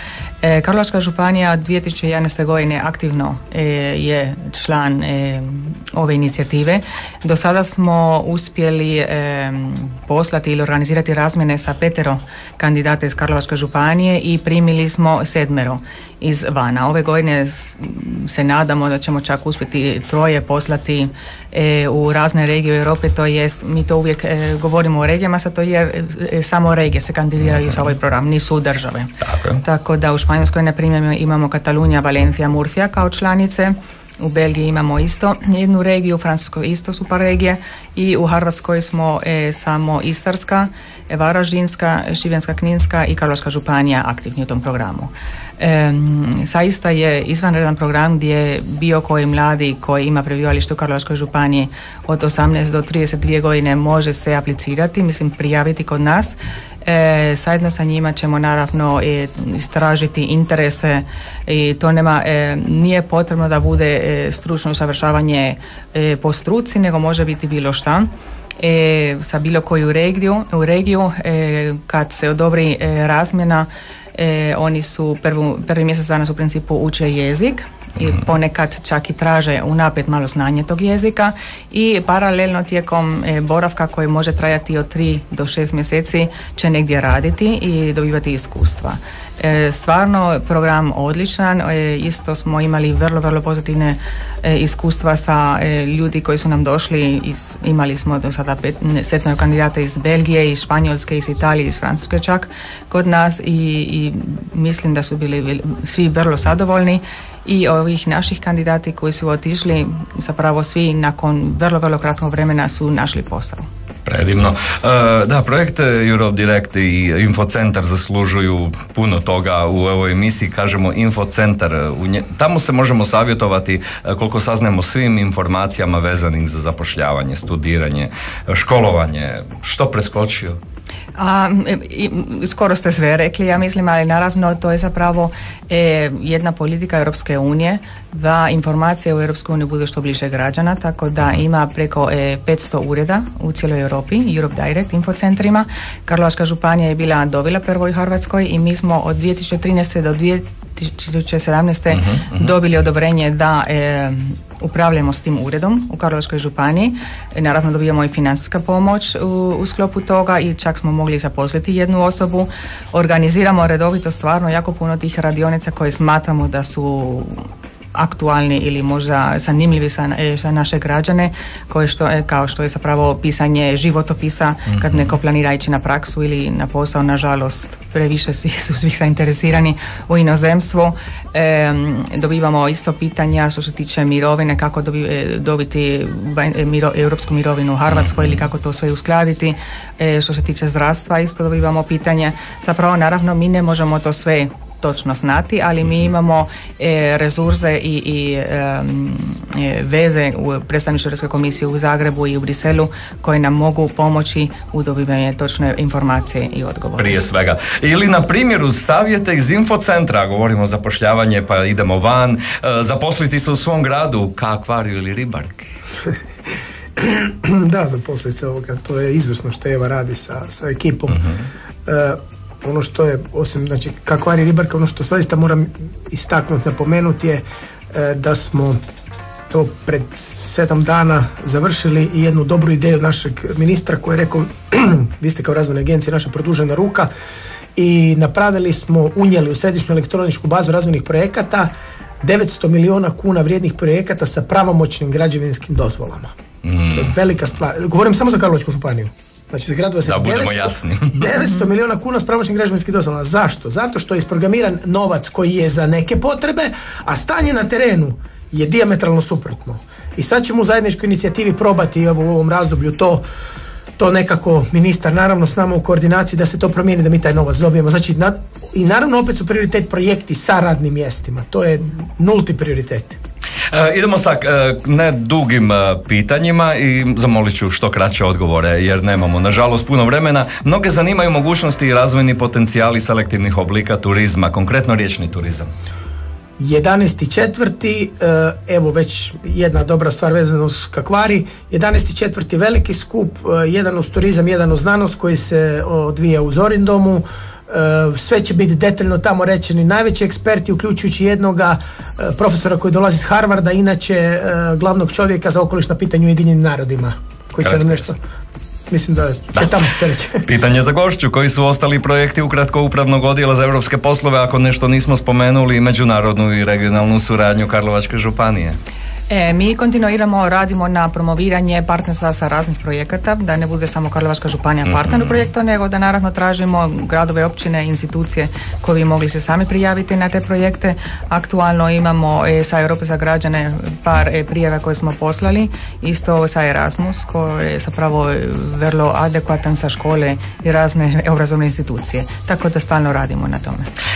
E, Karlovačka županija 2011. godine aktivno e, je član e, ove inicijative. Do sada smo uspjeli e, poslati ili organizirati razmjene sa petero kandidata iz Karlovačke županije i primili smo sedmero iz vana. Ove godine se nadamo da ćemo čak uspjeti troje poslati e, u razne regije u Europi, to jest, mi to uvijek e, govorimo o regijama, sad to jer e, samo regije se kandidiraju za ovaj program, nisu države. Tako, Tako da u Španjolskoj, na primjer, imamo Katalunija, Valencija, Murcia kao članice, u Belgiji imamo isto jednu regiju, u Francuskoj isto su par regije i u Hrvatskoj smo e, samo Istarska, Varaždinska, Šibenska, Kninska i Karlovačka županija aktivni u tom programu. E, saista je izvanredan program gdje bio koji mladi koji ima prebivalište u Karlovačkoj županiji od 18 do 32 godine može se aplicirati, mislim prijaviti kod nas E, zajedno sa njima ćemo naravno e, istražiti interese i to nema, e, nije potrebno da bude e, stručno usavršavanje e, po struci, nego može biti bilo šta. E, sa bilo koju regiju, u regiju kad se odobri razmjena oni su prvi mjesec danas u principu uče jezik i mhm. ponekad čak i traže unaprijed malo znanje tog jezika i paralelno tijekom e, boravka koji može trajati od 3 do 6 mjeseci će negdje raditi i dobivati iskustva. E, stvarno program odličan, e, isto smo imali vrlo, vrlo pozitivne iskustva sa ljudi koji su nam došli, iz, imali smo do sada setno kandidata iz Belgije, iz Španjolske, iz Italije, iz Francuske čak kod nas i, i mislim da su bili svi vrlo zadovoljni i ovih naših kandidati koji su otišli, zapravo svi nakon vrlo, vrlo kratkog vremena su našli posao. Predivno. E, da, projekt Europe Direct i Infocentar zaslužuju puno toga u ovoj emisiji, kažemo Infocentar. Tamo se možemo savjetovati e, koliko saznemo svim informacijama vezanim za zapošljavanje, studiranje, školovanje. Što preskočio? A, i, skoro ste sve rekli, ja mislim, ali naravno to je zapravo e, jedna politika Europske unije da informacije u Europskoj uniji budu što bliže građana, tako da ima preko e, 500 ureda u cijeloj Europi, Europe Direct infocentrima. Karlovačka županija je bila dovila prvo u Hrvatskoj i mi smo od 2013. do 2017. Uh-huh, uh-huh. dobili odobrenje da e, upravljamo s tim uredom u Karlovačkoj županiji. Naravno dobijamo i financijska pomoć u, u sklopu toga i čak smo mogli zaposliti jednu osobu. Organiziramo redovito stvarno jako puno tih radionica koje smatramo da su aktualni ili možda zanimljivi za, e, za naše građane koje što, je, kao što je zapravo pisanje životopisa kad mhm. neko planira ići na praksu ili na posao nažalost previše svi su svi zainteresirani u inozemstvu e, dobivamo isto pitanja što se tiče mirovine kako dobi, e, dobiti miro, europsku mirovinu u Hrvatskoj ili mhm. kako to sve uskladiti e, što se tiče zdravstva isto dobivamo pitanje zapravo naravno mi ne možemo to sve točno znati, ali mi imamo e, resurse i, i e, veze u predstavničkoj komisiji u Zagrebu i u Briselu koje nam mogu pomoći u dobivanju točne informacije i odgovore. Prije svega. Ili na primjeru savjete iz infocentra, govorimo o zapošljavanje pa idemo van, e, zaposliti se u svom gradu ka akvariju ili ribarki. da, zaposliti se ovoga, to je izvrsno što Eva radi sa, sa ekipom. uh ono što je, osim znači kakvari ribarka, ono što zaista moram istaknuti, napomenuti je e, da smo to pred sedam dana završili i jednu dobru ideju našeg ministra koji je rekao vi ste kao razvojna agencija naša produžena ruka i napravili smo, unijeli u središnju elektroničku bazu razvojnih projekata 900 milijuna kuna vrijednih projekata sa pravomoćnim građevinskim dozvolama. Mm. To je velika stvar. Govorim samo za Karlovačku županiju. Znači za grad Da budemo 900 jasni. 900 milijuna kuna s pravomoćnim građevinskim dozvolama. Zašto? Zato što je isprogramiran novac koji je za neke potrebe, a stanje na terenu je diametralno suprotno. I sad ćemo u zajedničkoj inicijativi probati evo, u ovom razdoblju to to nekako ministar naravno s nama u koordinaciji da se to promijeni da mi taj novac dobijemo. Znači na- i naravno opet su prioritet projekti sa radnim mjestima. To je nulti prioritet. E, idemo sa e, ne dugim e, pitanjima i zamolit ću što kraće odgovore jer nemamo nažalost puno vremena. Mnoge zanimaju mogućnosti i razvojni potencijali selektivnih oblika turizma, konkretno riječni turizam. 11.4. eh, evo već jedna dobra stvar vezana uz kakvari. 11.4. veliki skup, eh, jedan uz turizam, jedan uz znanost koji se odvija u Zorindomu. Eh, Sve će biti detaljno tamo rečeni najveći eksperti, uključujući jednoga eh, profesora koji dolazi iz Harvarda, inače eh, glavnog čovjeka za okoliš na pitanju Ujedinjenim narodima, koji će nam nešto... Mislim da će tamo sve reći. Pitanje za gošću, koji su ostali projekti ukratko upravnog odjela za europske poslove ako nešto nismo spomenuli međunarodnu i regionalnu suradnju Karlovačke županije? E, mi kontinuiramo, radimo na promoviranje partnerstva sa raznih projekata, da ne bude samo Karlovačka županija partner u projektu, nego da naravno tražimo gradove, općine, institucije koji bi mogli se sami prijaviti na te projekte. Aktualno imamo e, sa Europe za građane par e, prijava koje smo poslali, isto sa Erasmus koji je zapravo vrlo adekvatan sa škole i razne obrazovne institucije. Tako da stalno radimo na tome.